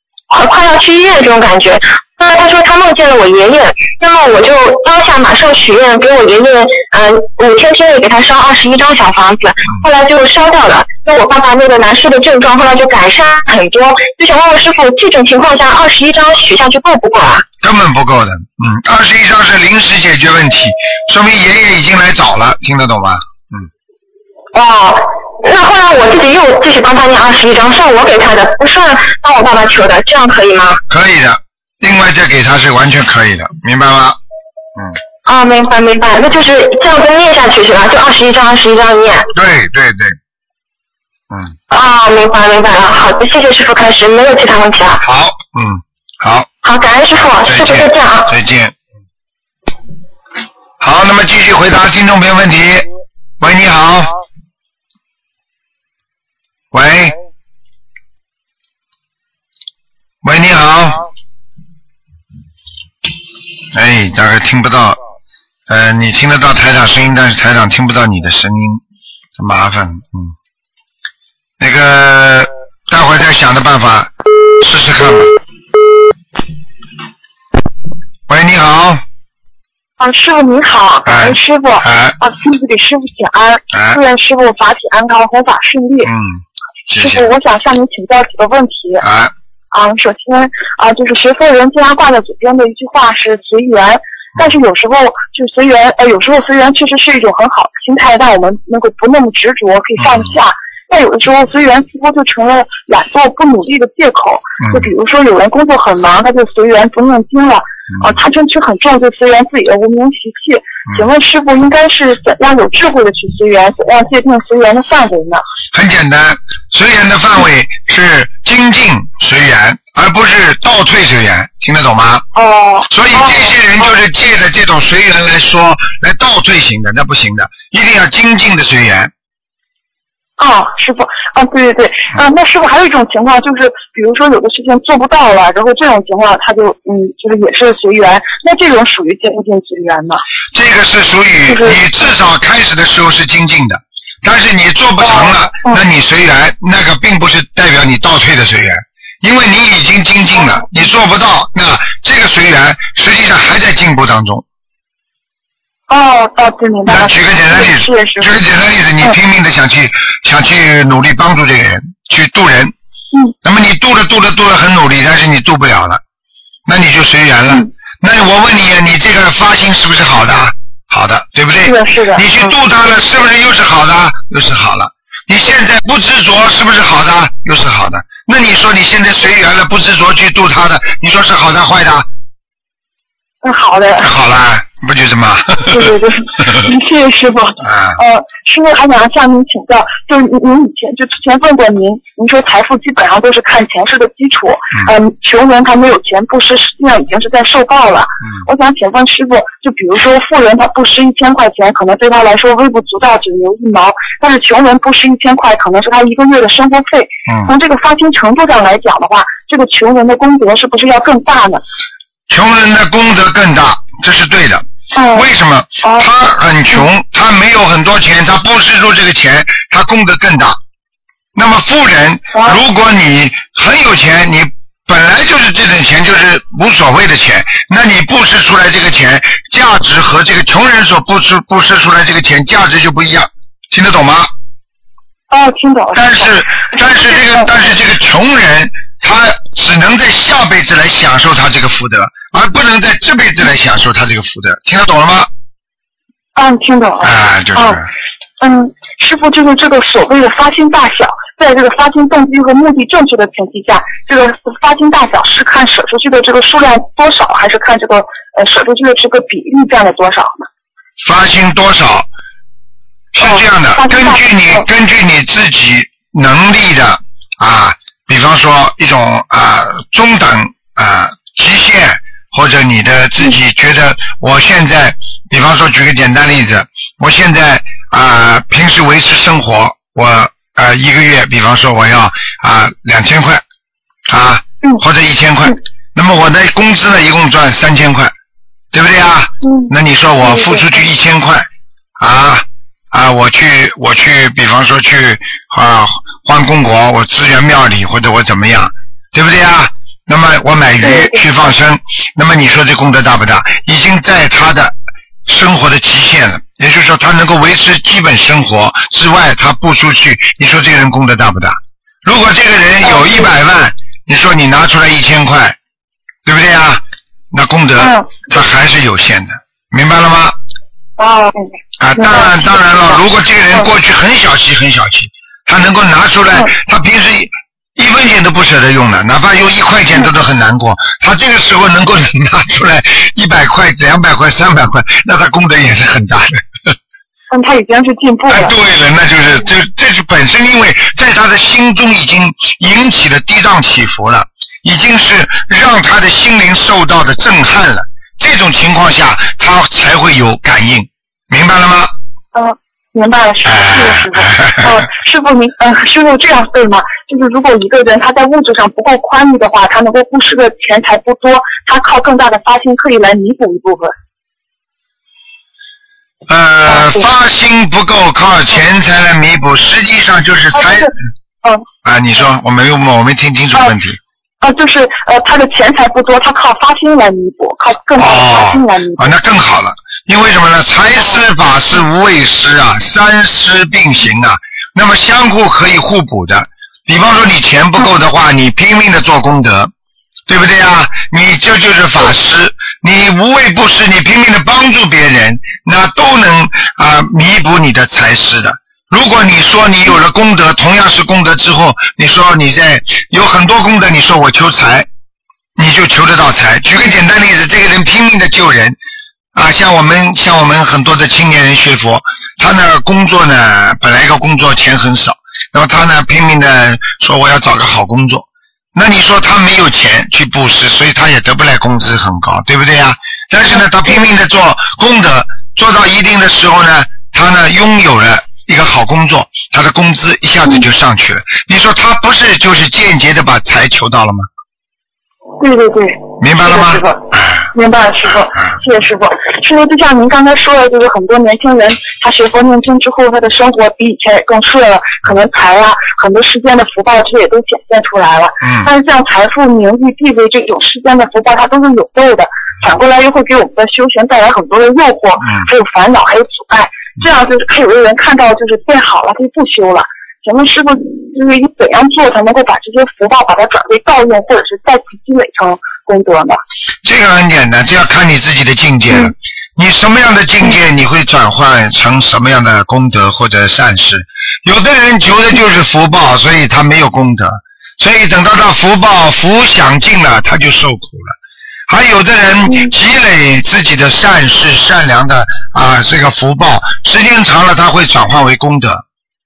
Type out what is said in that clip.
快快要去医院这种感觉。后来他说他梦见了我爷爷，那么我就当下马上许愿给我爷爷，嗯、五天之内给他烧二十一张小房子，后来就烧掉了。那我爸爸那个难受的症状后来就改善很多，就想问问师傅，这种情况下二十一张许下去够不够啊？根本不够的，嗯，二十一张是临时解决问题，说明爷爷已经来找了，听得懂吗？嗯哦，那后来我自己又继续帮他念二十一张，算我给他的，不算帮我爸爸求的，这样可以吗？可以的，另外再给他是完全可以的，明白吗？嗯，啊，明白明白，那就是这样再念下去是吧？就二十一章二十一张念。对对对，嗯，啊，明白明白了，好的，谢谢师傅开始，没有其他问题了。好，嗯，好，好，感恩师傅，再师傅再见见啊。再见。好，那么继续回答听众朋友问题。喂，你好。喂。喂，你好。哎，大概听不到，呃，你听得到台长声音，但是台长听不到你的声音，很麻烦，嗯。那个，待会儿再想的办法试试看吧。喂，你好，啊，师傅您好，感恩师傅。哎啊，亲自给师傅请安，哎祝愿师傅法体安康，弘法顺利。嗯，谢师傅，，我想向您请教几个问题。哎，啊，首先啊，就是学佛人经常挂在嘴边的一句话是随缘，但是有时候就随缘，呃，有时候随缘确实是一种很好的心态，让我们能够不那么执着，可以放下。但有的时候随缘似乎就成了懒惰不努力的借口。就比如说有人工作很忙，他就随缘不念经了，啊，贪嗔痴很重，就随缘自己的无名习气。请问师傅应该是怎样有智慧的去随缘，怎样界定随缘的范围呢？很简单，随缘的范围是精进随缘，而不是倒退随缘，听得懂吗？哦，所以这些人就是借着这种随缘来说，来倒退型的，那不行的，一定要精进的随缘。啊，师傅，啊，对对对，啊，那师傅还有一种情况就是，比如说有的事情做不到了，然后这种情况他就嗯，就是也是随缘，那这种属于精不精随缘呢？这个是属于就是你至少开始的时候是精进的，但是你做不成了，哦那你随缘，那个并不是代表你倒退的随缘，因为你已经精进了，你做不到，那这个随缘实际上还在进步当中。哦，哦，对，明白了。那举个简单例子，举个简单例子，你嗯拼命的想去想去努力帮助这个人，去渡人，嗯，那么你渡了渡了渡了很努力，但是你渡不了了，那你就随缘了。嗯那我问你，你这个发心是不是好的？好的，对不对？是的是的你去嗯渡他了，是不是又是好的？又是好了。你现在不执着，是不是好的？又是好的。那你说你现在随缘了，不执着去渡他的，你说是好的坏的？嗯，好的，好了，不就这么？对对对，嗯 谢谢师傅。啊，呃，师傅还想向您请教，就是您您以前就之前问过您，您说财富基本上都是看前世的基础，嗯、穷人他没有钱布施，实际上已经是在受报了。嗯我想请问师傅，就比如说富人他布施一千块钱，可能对他来说微不足道，九牛一毛；但是穷人布施一千块，可能是他一个月的生活费。嗯。从这个发心程度上来讲的话，这个穷人的功德是不是要更大呢？穷人的功德更大，这是对的。嗯，为什么？哦他很穷，他没有很多钱，他布施出这个钱，他功德更大。那么富人，哦如果你很有钱，你本来就是这点钱就是无所谓的钱，那你布施出来这个钱价值和这个穷人所布施布施出来这个钱价值就不一样，听得懂吗？哦，听懂了。但是但是这个 嗯但是这个穷人，他只能在下辈子来享受他这个福德，而不能在这辈子来享受他这个福德，听得懂了吗？嗯，听懂了。啊，就是。嗯，师傅，就是这个所谓的发心大小，在这个发心动机和目的正确的前提下，这个发心大小是看舍出去的这个数量多少，还是看这个呃舍出去的这个比例占了多少呢？发心多少是这样的哦，根据你哦根据你自己能力的啊，比方说一种啊中等啊极限，或者你的自己觉得我现在，比方说举个简单例子，我现在啊平时维持生活，我啊一个月，比方说我要啊两千块啊嗯。或者一千块，那么我的工资呢一共赚三千块，对不对啊？嗯。那你说我付出去一千块啊啊，我去我去，比方说去啊换公国，我支援庙里或者我怎么样，对不对啊？那么我买鱼去放生，那么你说这功德大不大？已经在他的生活的极限了，也就是说他能够维持基本生活之外，他不出去，你说这个人功德大不大？如果这个人有一百万，你说你拿出来一千块，对不对啊？那功德他还是有限的，明白了吗？哦，啊，当然当然了，如果这个人嗯过去很小气很小气，他能够拿出来嗯，他平时一分钱都不舍得用的，哪怕用一块钱他都很难过。他这个时候能够 拿出来一百块、两百块、三百块，那他功德也是很大的。但他已经是进步哎，了。对了，那就是这这是本身因为在他的心中已经引起了跌宕起伏了，已经是让他的心灵受到的震撼了。这种情况下，他才会有感应，明白了吗？嗯，明白了，师傅，谢谢师傅。呃，师傅您，呃，师傅这样对吗？就是如果一个人他在物质上不够宽裕的话，他能够布施的钱财不多，他靠更大的发心可以来弥补一部分。呃，发心不够，靠钱财来弥补，实际上就是财嗯啊。你说，我没有，我没听清楚问题。啊，就是呃，他的钱财不多，他靠发心来弥补，靠更大的发心来弥补。哦，那更好了，因为什么呢？财施法施无畏施啊，三施并行啊，那么相互可以互补的。比方说你钱不够的话，你拼命的做功德，对不对啊？你这就是法师，你无畏不施，你拼命的帮助别人，那都能啊、弥补你的财施的。如果你说你有了功德，同样是功德之后，你说你在有很多功德，你说我求财，你就求得到财。举个简单例子，这个人拼命的救人，啊，像我们像我们很多的青年人学佛，他呢工作呢本来一个工作钱很少，那么他呢拼命的说我要找个好工作，那你说他没有钱去布施，所以他也得不来工资很高，对不对呀？但是呢，他拼命的做功德，做到一定的时候呢，他呢拥有了一个好工作，他的工资一下子就上去了。你说他不是就是间接的把财求到了吗？对对对，明白了吗明白了，师傅，啊谢谢师傅。师傅，就像您刚才说的，就是很多年轻人他学佛念经之后，他的生活比以前也更顺了，可能财啊，很多世间的福报这也都显现出来了。嗯但是像财富、名誉、地位这种世间的福报，它都是有漏的，反过来又会给我们的修行带来很多的诱惑，嗯还有烦恼，还有阻碍。这样就是可有的人看到就是变好了，他就不修了。请问师傅，就是你怎样做才能够把这些福报把它转为道用，或者是再次积累成功德呢？这个很简单，这要看你自己的境界了。嗯你什么样的境界，你会转换成什么样的功德或者善事。有的人求的就是福报，所以他没有功德，所以等到他福报福享尽了，他就受苦了。还有的人嗯积累自己的善事、善良的啊这个福报，时间长了，他会转化为功德。